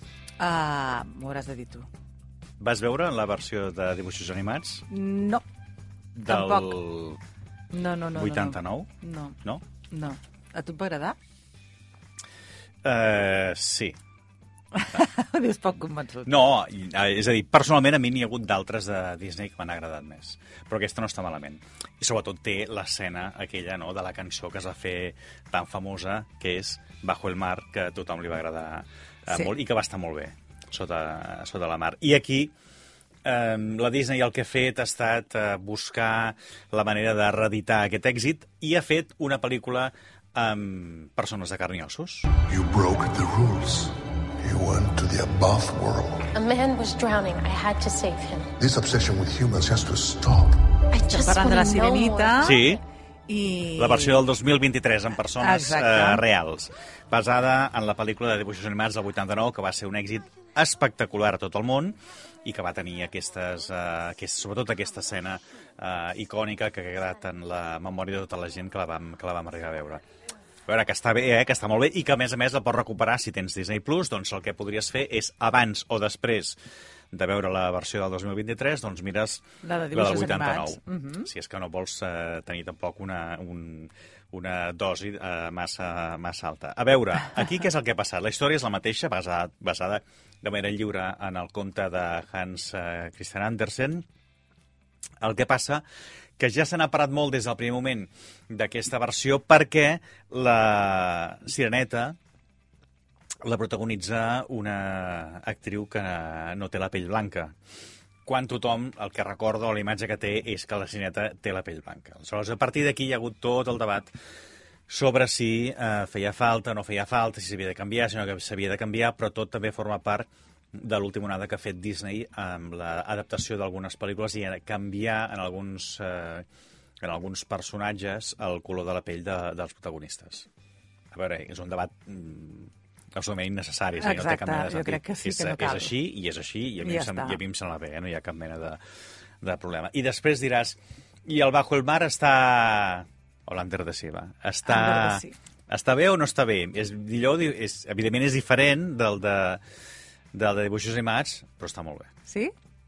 Uh, M'ho hauràs de dir tu. Vas veure la versió de dibuixos animats No. del Tampoc. No, no, no. 89? No, no. No? no. A tu et va agradar? Eh, sí. Dius poc convençut. No, i- eh, és a dir, personalment a mi n'hi ha hagut d'altres de Disney que m'han agradat més, però aquesta no està malament. I sobretot té l'escena aquella no, de la cançó que es va fer tan famosa, que és Bajo el mar, que a tothom li va agradar eh, Sí. sí. molt i que va estar molt bé sota, sota la mar. I aquí eh, la Disney el que ha fet ha estat eh, buscar la manera de reeditar aquest èxit i ha fet una pel·lícula amb persones de carn i ossos. You broke the rules. You went to the above world. A man was drowning. I had to save him. This obsession with humans has to stop. I Estem just parlant de la want to know Sirenita. more. Sí. I... La versió del 2023 en persones eh, Exacte. reals, basada en la pel·lícula de dibuixos animats del 89, que va ser un èxit espectacular a tot el món i que va tenir aquestes, eh, aquest, sobretot aquesta escena eh, icònica que ha quedat en la memòria de tota la gent que la vam, que la vam arribar a veure. A veure, que està bé, eh? que està molt bé, i que a més a més la pots recuperar si tens Disney+, Plus, doncs el que podries fer és abans o després de veure la versió del 2023, doncs mires La de la del dibuixos 89. animats. Mhm. Si és que no vols eh, tenir tampoc una, un, una dosi eh, massa, massa alta. A veure, aquí què és el que ha passat? La història és la mateixa, basada, basada de manera lliure en el conte de Hans eh, Christian Andersen, el que passa que ja se n'ha parat molt des del primer moment d'aquesta versió perquè la Sireneta la protagonitza una actriu que no té la pell blanca. Quan tothom el que recorda o la imatge que té és que la Sireneta té la pell blanca. Aleshores, a partir d'aquí hi ha hagut tot el debat sobre si eh, feia falta o no feia falta, si s'havia de canviar, si no que s'havia de canviar, però tot també forma part de l'última onada que ha fet Disney amb l'adaptació d'algunes pel·lícules i a canviar en alguns, eh, en alguns personatges el color de la pell de, dels protagonistes. A veure, és un debat mm, absolutament innecessari. és a dir, no té cap Exacte, mena de jo sentit. crec que sí és, que no és cal. així i és així i a mi, Ja ja em, sembla- està. i a mi em sembla bé, eh? no hi ha cap mena de, de problema. I després diràs, i el Bajo el Mar està... O l'Ander de Siva. Està, Ander de Siva. està bé o no està bé? És, millor, di- és, evidentment és diferent del de, del de dibuixos animats, però està molt bé. Sí?